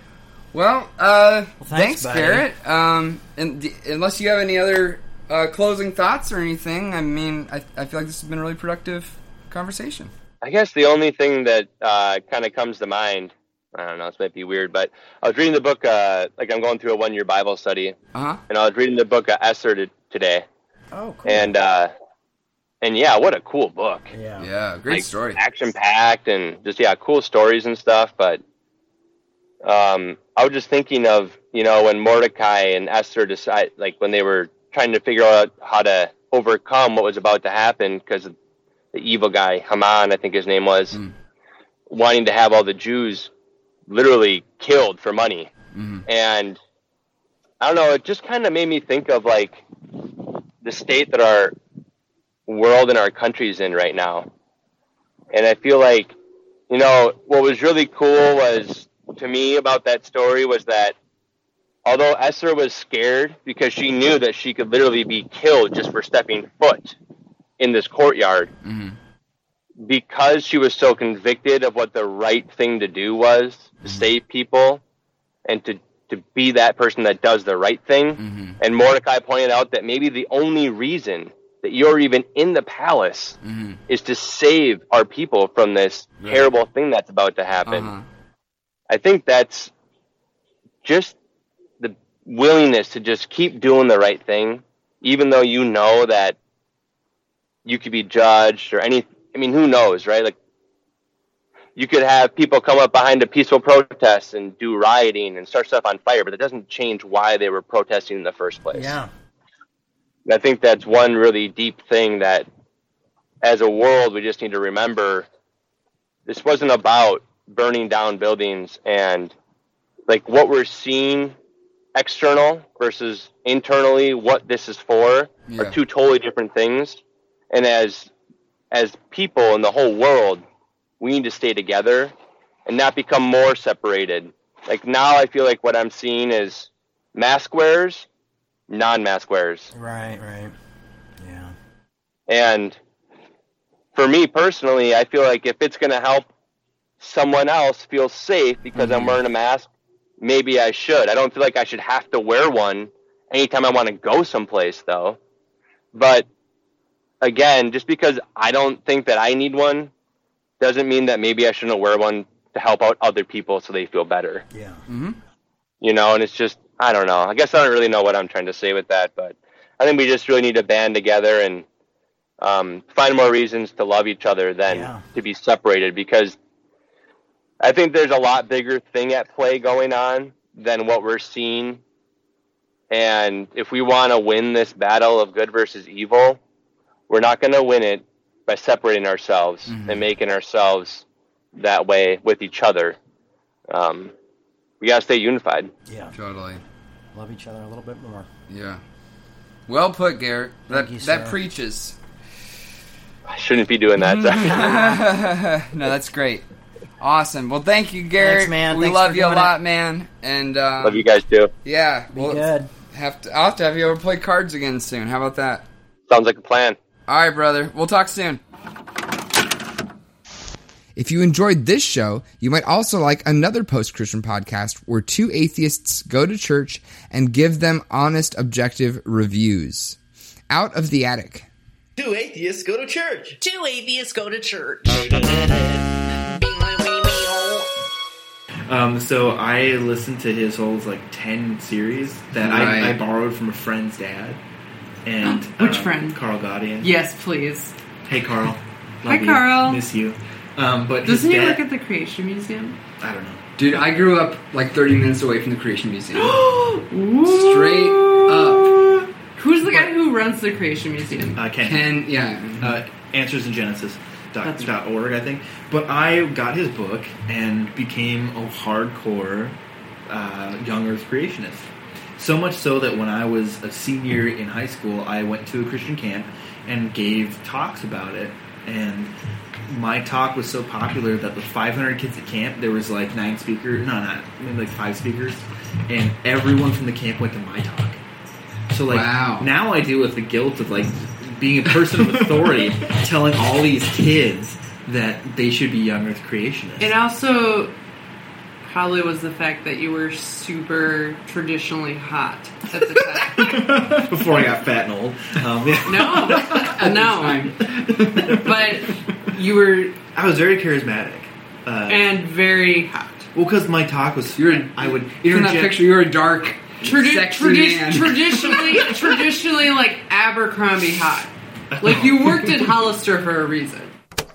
Well, uh, thanks, thanks. Garrett. Um, and d- unless you have any other uh, closing thoughts or anything, I mean, I, I feel like this has been a really productive conversation. I guess the only thing that uh, kind of comes to mind, I don't know, this might be weird, but I was reading the book, uh, like I'm going through a one year Bible study, Uh huh. and I was reading the book uh, Esther t- today, Oh, cool. and uh, and yeah, what a cool book. yeah. Yeah, great story. Action packed and just yeah, cool stories and stuff. But um, I was just thinking of you know when Mordecai and Esther decide like when they were trying to figure out how to overcome what was about to happen because the evil guy Haman, I think his name was, Mm. wanting to have all the Jews literally killed for money, Mhm. and I don't know, it just kind of made me think of like the state that our world and our country's in right now. And I feel like, you know, what was really cool was to me about that story was that although Esther was scared because she knew that she could literally be killed just for stepping foot in this courtyard, hmm because she was so convicted of what the right thing to do was to save people and to, to be that person that does the right thing. hmm And Mordecai pointed out that maybe the only reason that you're even in the palace hmm is to save our people from this Right. terrible thing that's about to happen. Uh-huh. I think that's just the willingness to just keep doing the right thing, even though you know that you could be judged or any. I mean, who knows, right? Like, you could have people come up behind a peaceful protest and do rioting and start stuff on fire, but that doesn't change why they were protesting in the first place. Yeah. And I think that's one really deep thing that, as a world, we just need to remember. This wasn't about burning down buildings and like what we're seeing external versus internally what this is for Yeah. are two totally different things. And as as people in the whole world, we need to stay together and not become more separated. Like now I feel like what I'm seeing is mask wearers, non mask wearers. Right. Right. Yeah. And for me personally, I feel like if it's going to help someone else feel safe because I'm Mhm. wearing a mask, maybe I should. I don't feel like I should have to wear one anytime I want to go someplace, though. But again, just because I don't think that I need one doesn't mean that maybe I shouldn't wear one to help out other people so they feel better Yeah. Mm-hmm. you know, and it's just I don't know. I guess I don't really know what I'm trying to say with that, but I think we just really need to band together and um, find more reasons to love each other than Yeah. to be separated because I think there's a lot bigger thing at play going on than what we're seeing. And if we want to win this battle of good versus evil, we're not going to win it by separating ourselves Mhm. and making ourselves that way with each other. Um, we got to stay unified. Yeah. Totally. Love each other a little bit more. Yeah. Well put, Garrett. That you, that sir. preaches. I shouldn't be doing that. no, that's great. Awesome. Well, thank you, Garrett. Thanks, man. We Thanks love you a doing lot, man. And uh, Love you guys too. yeah, Be we'll good. have to. I'll have to have you over play cards again soon. How about that? Sounds like a plan. All right, brother. We'll talk soon. If you enjoyed this show, you might also like another post Christian podcast where two atheists go to church and give them honest, objective reviews. Out of the Attic. Two atheists go to church. Two atheists go to church. Um, so I listened to his whole like ten series that Right. I, I borrowed from a friend's dad. And Which um, friend? Carl Gaudian. Yes, please. Hey, Carl. Hi, Love you. Carl. Miss you. Um, but Doesn't he dad, work at the Creation Museum? I don't know. Dude, I grew up like 30 minutes away from the Creation Museum. Straight up. Who's the guy who runs the Creation Museum? Uh, Ken. Ken, yeah. uh, Answers in Genesis. Dot, dot org, I think. But I got his book and became a hardcore uh, young Earth creationist. So much so that when I was a senior in high school, I went to a Christian camp and gave talks about it. And my talk was so popular that the 500 kids at camp, there was like nine speakers, no, not maybe like five speakers, and everyone from the camp went to my talk. So like Wow. now I deal with the guilt of like being a person of authority, telling all these kids that they should be young Earth creationists. It also probably was the fact that you were super traditionally hot at the time. Before I got fat and old, um, yeah. no, no, but you were I was very charismatic. Uh, and very hot. well, because my talk was, You're, I would you in that picture, you're a dark, Tradi- sexy tradi- man. traditionally, traditionally like Abercrombie hot. Like you worked at Hollister for a reason.